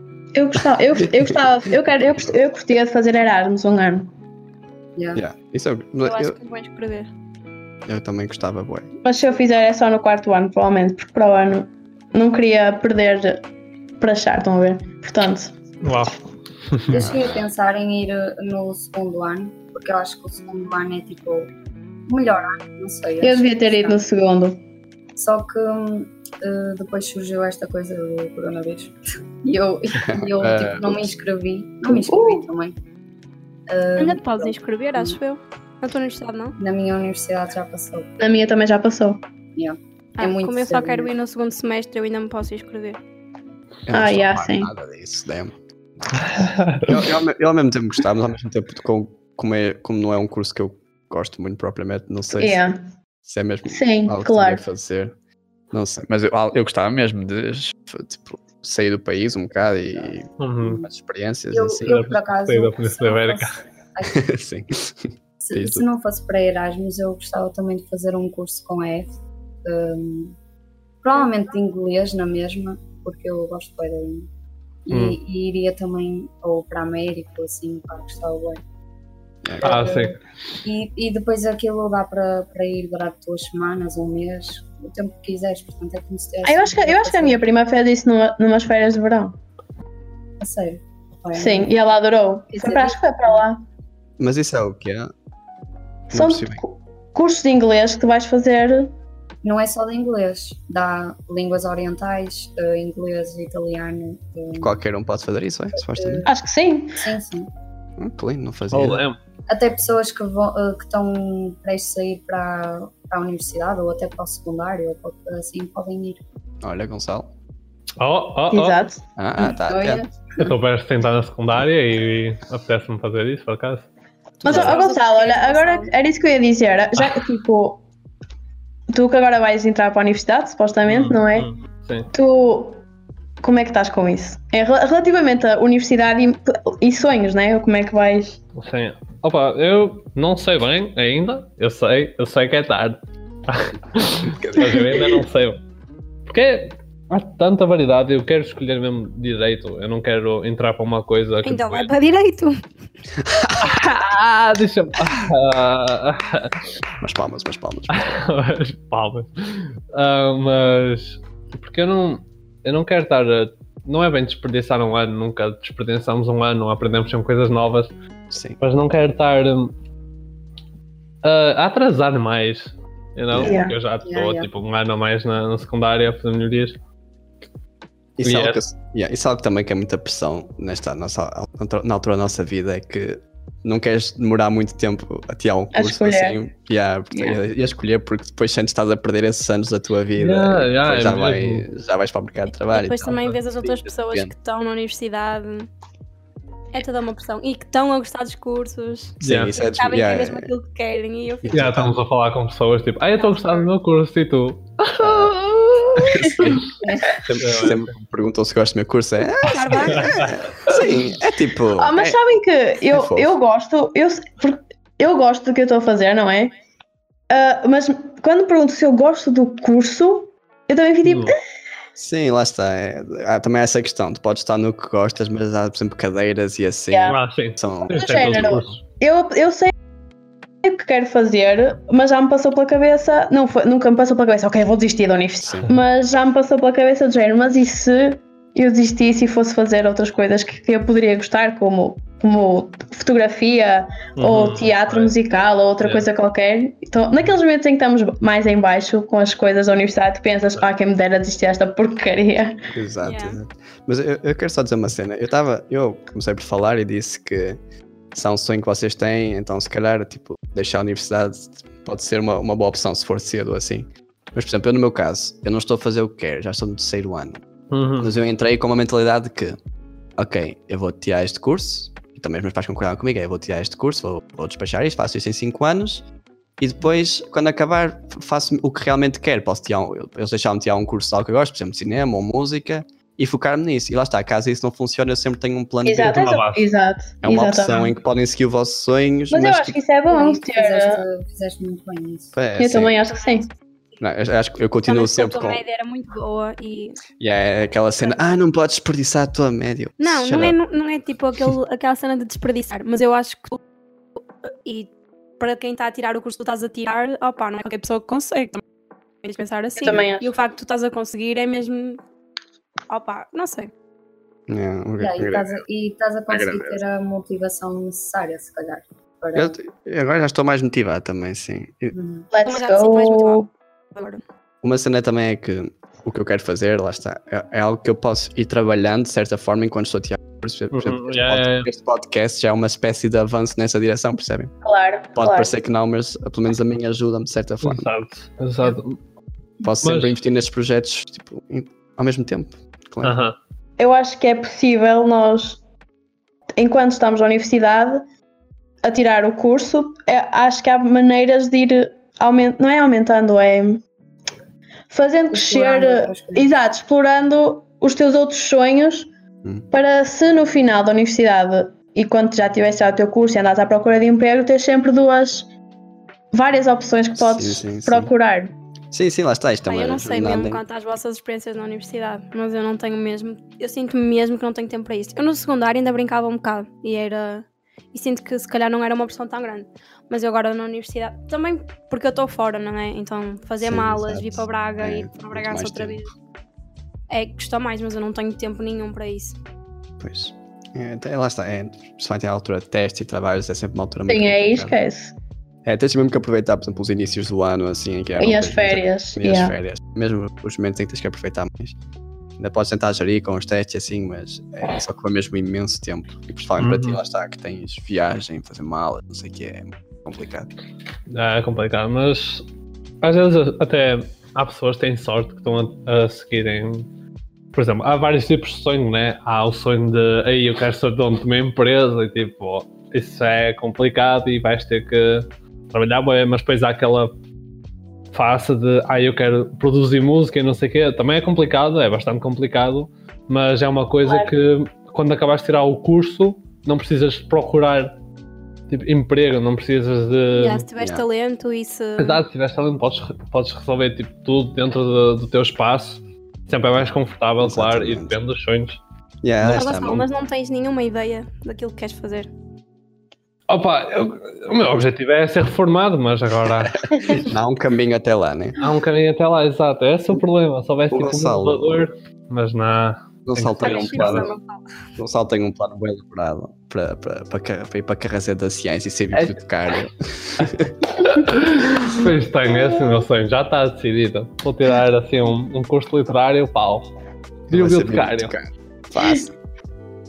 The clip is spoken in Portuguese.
Eu gostava, eu, eu gostava, eu quero, eu, gost- eu curtia de fazer Erasmus um ano, Yeah. Yeah, Isso é, Eu, eu, acho eu, que vou escrever. também gostava, boy. mas se eu fizer é só no quarto ano, provavelmente, porque para o ano não queria perder para achar, estão a ver? Portanto, Uau. Eu Uhum. cheguei a pensar em ir eh, no segundo ano, porque eu acho que o segundo ano é tipo o melhor ano, não sei. eu acho devia que ter está. ido no segundo. Só que hum, eh, depois surgiu esta coisa do coronavírus e eu, e eu Ah, tipo, não me inscrevi. Não me inscrevi Uh! também. Ainda te podes inscrever, acho eu. Na tua universidade, não? Na minha universidade já passou. Na minha também já passou. É Ah, muito como eu só cedo, quero né? ir no segundo semestre, eu ainda me posso inscrever. Eu não Ah, sou yeah, mais sim. Nada disso, damn. eu, eu ao me- eu ao mesmo tempo gostava, mas ao mesmo tempo, com- como, é, como não é um curso que eu gosto muito propriamente, não sei se- Yeah. se, é mesmo Sim, algo claro. que eu fazer. Não sei, mas eu, eu gostava mesmo de tipo, sair do país um bocado e Uhum. as experiências Eu, assim. eu por acaso. Saí da Península se não Ibérica. fosse- Sim. Se, Isso. se não fosse para Erasmus, eu gostava também de fazer um curso com a F. hum, provavelmente de inglês na mesma, porque eu gosto bem da língua. E, Hum. e iria também ou para a América, ou assim, para gostava bem. Ah, sim. E, e depois aquilo dá para, para ir durante duas semanas, um mês, o tempo que quiseres, portanto é como se tivesse- Ah, eu acho que, eu acho que a minha prima fez isso numa, numas férias de verão. A sério. Olha, Sim, e ela adorou. Isso Foi para, é bom. acho que foi para lá. Mas isso é o que é? São percebi. cu- cursos de inglês que tu vais fazer. Não é só de inglês, dá línguas orientais, eh, inglês, italiano. eh, Qualquer um pode fazer isso, é? Supostamente. Acho que sim. Sim, sim. Hum, que lindo, não fazia. Oh, damn. até pessoas que, vão, eh, que estão prestes a ir para, para a universidade ou até para o secundário ou qualquer coisa assim podem ir. Olha, Gonçalo. Oh, oh, oh. Exato. Ah, ah, tá. Olha, atento. Eu estou perto de sentar na secundária e apetece-me fazer isso, por acaso. Mas, Tu ó, ó, sabes o que Gonçalo, olha, queres, agora Gonçalo? era isso que eu ia dizer. Era- Já que, tipo, tu que agora vais entrar para a universidade, supostamente, não é? Hum, Sim. Tu, como é que estás com isso? É, rel- relativamente à universidade e, e sonhos, né? Como é que vais... Sim. Opa, eu não sei bem ainda. Eu sei, eu sei que é tarde. Mas eu ainda não sei. Porque há tanta variedade, eu quero escolher mesmo direito. Eu não quero entrar para uma coisa que. Então vai depois- para direito. Ah, deixa-me. Ah, ah, Mas palmas, mas palmas. as palmas. Ah, mas. Porque eu não. Eu não quero estar. a- Não é bem desperdiçar um ano, nunca desperdiçamos um ano, aprendemos sempre coisas novas, Sim. mas não quero estar. hum, a a atrasar mais. You know? Yeah. Porque Eu já estou Yeah, yeah. tipo um ano a mais na, na secundária a fazer melhorias. Isso, é algo Yeah. que, yeah, isso é algo também que é muita pressão nesta nossa, na altura da nossa vida, é que não queres demorar muito tempo a tirar um curso escolher. assim yeah, porque- e a escolher, porque depois sentes que estás a perder esses anos da tua vida. Yeah, e yeah, depois é já, vai, mesmo. já vais para o mercado de E trabalho. depois e tal. é? também vês as outras Sim, pessoas depende. que estão na universidade. É toda uma pressão. E que estão a gostar dos cursos. Sim, Yeah. isso é Sabem que é yeah, mesmo aquilo que querem. E eu fico. Já estamos a falar com pessoas tipo, ah, eu estou a gostar do meu curso e tu. sempre, sempre que me perguntam se gosto do meu curso. É, "Ah, Claro, vai. sim, é tipo. Ah, mas é, sabem que eu, fofo. eu gosto, eu, se- porque eu gosto do que eu estou a fazer, não é? Ah, mas quando pergunto se eu gosto do curso, eu também fico tipo, sim, lá está. é- há também essa questão. Tu podes estar no que gostas, mas há, por exemplo, cadeiras e assim. Yeah. Ah, sim. São, Tens de ter todos os género. cursos. eu, eu sei o que quero fazer, mas já me passou pela cabeça, não foi, nunca me passou pela cabeça, ok, vou desistir da universidade, sim. mas já me passou pela cabeça do género, mas e se eu desistisse e fosse fazer outras coisas que, que eu poderia gostar, como, como fotografia, ou Uhum. teatro musical ou outra Yeah. coisa qualquer. Então, naqueles momentos em que estamos mais em baixo com as coisas da universidade, tu pensas, ah, quem me dera desistir desta porcaria. Exato, Yeah. exato. Mas eu, eu quero só dizer uma cena. Eu estava, eu comecei por falar e disse que se há um sonho que vocês têm, então se calhar, tipo, deixar a universidade pode ser uma, uma boa opção se for cedo ou assim. Mas, por exemplo, eu no meu caso, eu não estou a fazer o que quero, já estou no terceiro ano. Uhum. Mas eu entrei com uma mentalidade que, ok, eu vou tirar este curso, e também os meus pais concordaram comigo, é, eu vou tirar este curso, vou, vou despachar isto, faço isto em 5 anos, e depois, quando acabar, faço o que realmente quero. Posso tirar um, eles deixaram-me tirar um curso de algo que eu gosto, por exemplo, cinema ou música, e focar-me nisso. E lá está, caso isso não funcione, eu sempre tenho um plano B. Exato, uma exato, base. exato. É uma exatamente. opção em que podem seguir os vossos sonhos, Mas, mas, eu acho tipo, que isso é bom ter. Fizeste, fizeste muito bem isso. é, eu sim. também acho que sim. Não, eu acho que eu Também continuo porque a sempre tua com. média era muito boa e E é aquela cena, ah, não podes desperdiçar a tua média. não, Shut não é, up. não é tipo aquele, aquela cena de desperdiçar, mas eu acho que tu, e para quem está a tirar o curso que tu estás a tirar, opá, não é qualquer pessoa que consegue, também tens de pensar assim. também acho. E o facto de tu estás a conseguir é mesmo, opá, não sei. É, um Yeah, e grande- estás a- e estás a conseguir Agradeço. ter a motivação necessária, se calhar. Para... Eu, eu agora já estou mais motivado também, sim. E Uhum. Let's Mas já te sinto mais go. motivado. Agora, Uma cena também é que o que eu quero fazer, lá está, é, é algo que eu posso ir trabalhando de certa forma enquanto estou a tirar. Por exemplo, Uhum, este, yeah, pod- yeah. este podcast já é uma espécie de avanço nessa direção, percebem? Claro, Pode claro. parecer que não, mas pelo menos a minha ajuda-me de certa forma. Exato, exato. Posso Uhum. Mas- sempre investir nestes projetos tipo, em- ao mesmo tempo. Claro. Aham. Eu acho que é possível nós, enquanto estamos na universidade, a tirar o curso, é- acho que há maneiras de ir aumentando, não é aumentando, é fazendo crescer. Explorando outras coisas. Exato, explorando os teus outros sonhos Hum. para se no final da universidade e quando já tiveres tirado o teu curso e andas à procura de emprego, tens sempre duas várias opções que Sim, podes sim, sim. procurar. Sim, sim, lá está. Isto é pá, também eu não sei mesmo em- quanto às vossas experiências na universidade, mas eu não tenho mesmo, eu sinto-me mesmo que não tenho tempo para isso. Eu no secundário ainda brincava um bocado e era, e sinto que se calhar não era uma opção tão grande, mas eu agora na universidade, também porque eu estou fora, não é? Então fazer Sim, malas, exato. vir para Braga, É, ir para muito Bragança mais outra tempo. vez. É, custa mais, mas eu não tenho tempo nenhum para isso. Pois. É, até- lá está. É, principalmente a altura de testes e trabalhos, é sempre uma altura muito Sim, aí complicada. esquece. É, tens mesmo que aproveitar, por exemplo, os inícios do ano, assim, em que é, E não as tens muito- férias. E as yeah. férias. Mesmo os momentos em que tens que aproveitar mais. Ainda podes tentar gerir com os testes e assim, mas é só que foi mesmo imenso tempo. E por falar para ti, Uhum. lá está, que tens viagem, fazer mala, não sei o que, é complicado. É complicado, mas às vezes até há pessoas que têm sorte que estão a, a seguirem. Por exemplo, há vários tipos de sonho, né? Há o sonho de aí eu quero ser dono de uma empresa e tipo, ó, isso é complicado e vais ter que trabalhar bem, mas depois há aquela face de ah, eu quero produzir música e não sei o quê. Também é complicado, é bastante complicado, mas é uma coisa que quando acabas de tirar o curso não precisas procurar tipo, emprego, não precisas de. Yeah, se tiveres Eh, yeah. talento e se... Exato, se tiveres talento, podes, re- podes resolver tipo, tudo dentro do, do teu espaço. Sempre é mais confortável, claro, e Exatamente. depende dos sonhos. Yeah, lá Mas, lá Ah, está, está, não- mas não tens nenhuma ideia daquilo que queres fazer. Opa, eu- o meu objetivo é ser reformado, mas agora Não há um caminho até lá, né? há um caminho até lá, exato. Esse é o problema. Se houvesse O tipo um Gonçalo. elevador, mas não. Gonçalo tem um Sim, plano, claro. Gonçalo tem um plano bem elaborado para, para, para, car- para ir para a carreira da ciência e ser É bibliotecário. Pois tenho, esse é o meu sonho, já está decidido. Vou tirar assim um, um curso literário, pau. Vai ser Bibliotecário. Fácil.